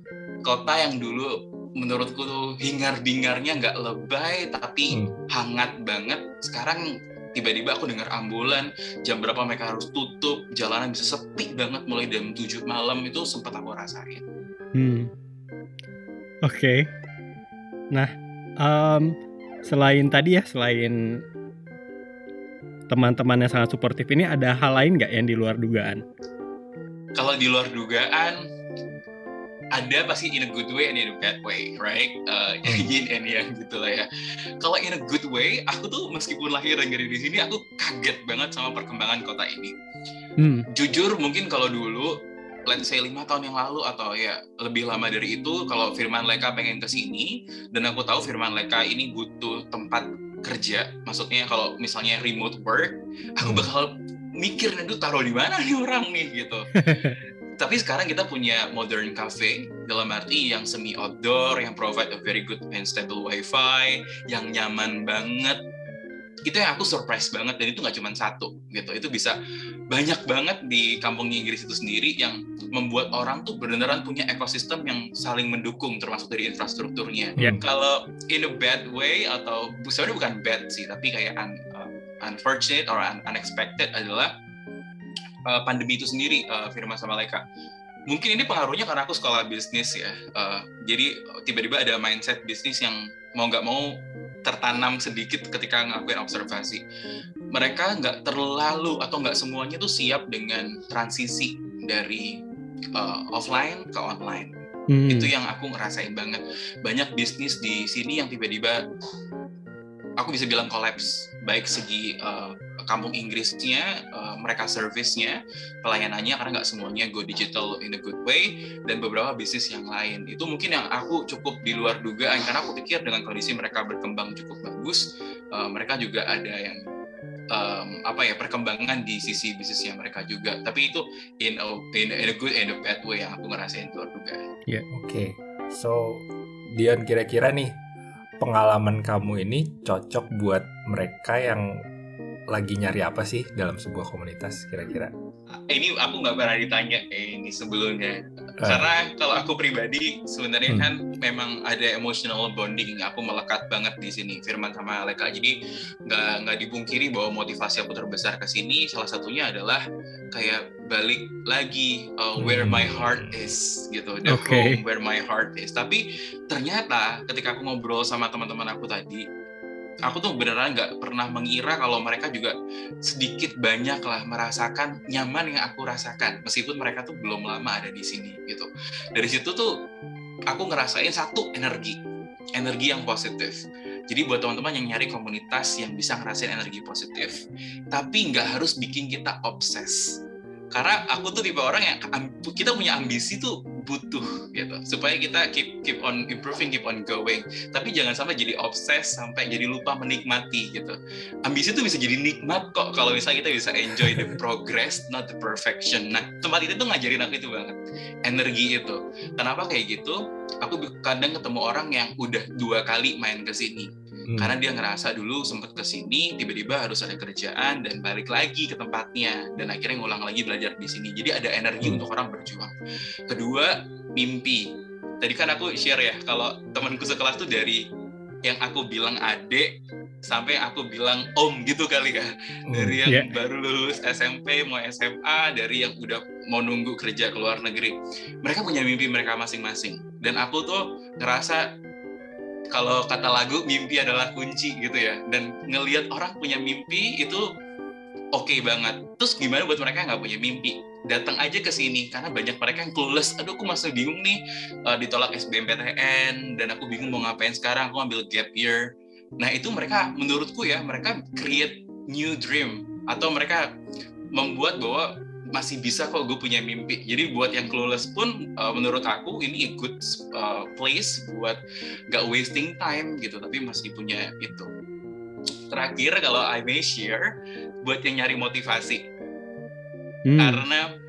kota yang dulu menurutku tuh hingar bingarnya nggak lebay tapi hmm. hangat banget. Sekarang tiba-tiba aku dengar ambulan jam berapa mereka harus tutup jalanan bisa sepi banget mulai jam 7 malam itu sempat aku rasain. Hmm Oke. Okay. Nah, um, selain tadi ya, selain teman-teman yang sangat suportif ini, ada hal lain nggak yang di luar dugaan? Kalau di luar dugaan, ada pasti in a good way and in a bad way, right? Uh, yin and yang gitu lah ya. Kalau in a good way, aku tuh meskipun lahir dan gede di sini, aku kaget banget sama perkembangan kota ini. Hmm. Jujur, mungkin kalau dulu let's say lima tahun yang lalu atau ya lebih lama dari itu kalau Firman Leka pengen ke sini dan aku tahu Firman Leka ini butuh tempat kerja maksudnya kalau misalnya remote work aku bakal mikir nih taruh di mana nih orang nih? gitu. Tapi sekarang kita punya modern cafe dalam arti yang semi outdoor yang provide a very good and stable wifi yang nyaman banget itu yang aku surprise banget dan itu nggak cuma satu gitu. Itu bisa banyak banget di kampung Inggris itu sendiri yang membuat orang tuh beneran punya ekosistem yang saling mendukung termasuk dari infrastrukturnya. Yeah. kalau in a bad way atau sebenarnya bukan bad sih tapi kayak un, uh, unfortunate or un, unexpected adalah uh, pandemi itu sendiri uh, Firman sama Leka mungkin ini pengaruhnya karena aku sekolah bisnis ya uh, jadi tiba-tiba ada mindset bisnis yang mau nggak mau tertanam sedikit ketika ngelakuin observasi. Mereka nggak terlalu atau nggak semuanya tuh siap dengan transisi dari uh, offline ke online. Hmm. Itu yang aku ngerasain banget. Banyak bisnis di sini yang tiba-tiba aku bisa bilang kolaps, baik segi uh, kampung Inggrisnya, uh, mereka servisnya, pelayanannya karena nggak semuanya go digital in a good way dan beberapa bisnis yang lain. Itu mungkin yang aku cukup di luar dugaan karena aku pikir dengan kondisi mereka berkembang cukup bagus, uh, mereka juga ada yang um, apa ya perkembangan di sisi bisnisnya mereka juga. Tapi itu in a, in a, in a good and a bad way yang aku ngerasain luar dugaan. Ya, yeah. oke. Okay. So Dian kira-kira nih pengalaman kamu ini cocok buat mereka yang lagi nyari apa sih dalam sebuah komunitas kira-kira? Ini aku nggak pernah ditanya eh, ini sebelumnya. Uh. Karena kalau aku pribadi sebenarnya hmm. kan memang ada emotional bonding. Aku melekat banget di sini Firman sama Aleka. Jadi nggak nggak dibungkiri bahwa motivasi aku terbesar ke sini salah satunya adalah kayak balik lagi uh, where my heart is gitu the okay. home where my heart is tapi ternyata ketika aku ngobrol sama teman-teman aku tadi aku tuh beneran nggak pernah mengira kalau mereka juga sedikit banyak lah merasakan nyaman yang aku rasakan meskipun mereka tuh belum lama ada di sini gitu. Dari situ tuh aku ngerasain satu energi. Energi yang positif. Jadi buat teman-teman yang nyari komunitas yang bisa ngerasain energi positif tapi nggak harus bikin kita obses karena aku tuh tipe orang yang kita punya ambisi tuh butuh gitu. Supaya kita keep keep on improving keep on going tapi jangan sampai jadi obses sampai jadi lupa menikmati gitu. Ambisi tuh bisa jadi nikmat kok kalau misalnya kita bisa enjoy the progress not the perfection. Nah tempat itu tuh ngajarin aku itu banget. Energi itu. Kenapa kayak gitu? Aku kadang ketemu orang yang udah dua kali main ke sini hmm. karena dia ngerasa dulu sempat ke sini tiba-tiba harus ada kerjaan dan balik lagi ke tempatnya dan akhirnya ngulang lagi belajar di sini jadi ada energi hmm. untuk orang berjuang kedua mimpi tadi kan aku share ya kalau temanku sekelas tuh dari yang aku bilang adik sampai aku bilang om gitu kali ya hmm, dari yang yeah. baru lulus SMP mau SMA dari yang udah mau nunggu kerja ke luar negeri mereka punya mimpi mereka masing-masing dan aku tuh ngerasa kalau kata lagu mimpi adalah kunci gitu ya. Dan ngelihat orang punya mimpi itu oke okay banget. Terus gimana buat mereka nggak punya mimpi? Datang aja ke sini karena banyak mereka yang clueless. Aduh aku masih bingung nih uh, ditolak SBMPTN dan aku bingung mau ngapain sekarang aku ambil gap year. Nah itu mereka menurutku ya mereka create new dream. Atau mereka membuat bahwa masih bisa kok gue punya mimpi. Jadi buat yang clueless pun uh, menurut aku ini a good uh, place buat gak wasting time gitu, tapi masih punya itu. Terakhir kalau I may share buat yang nyari motivasi. Hmm. Karena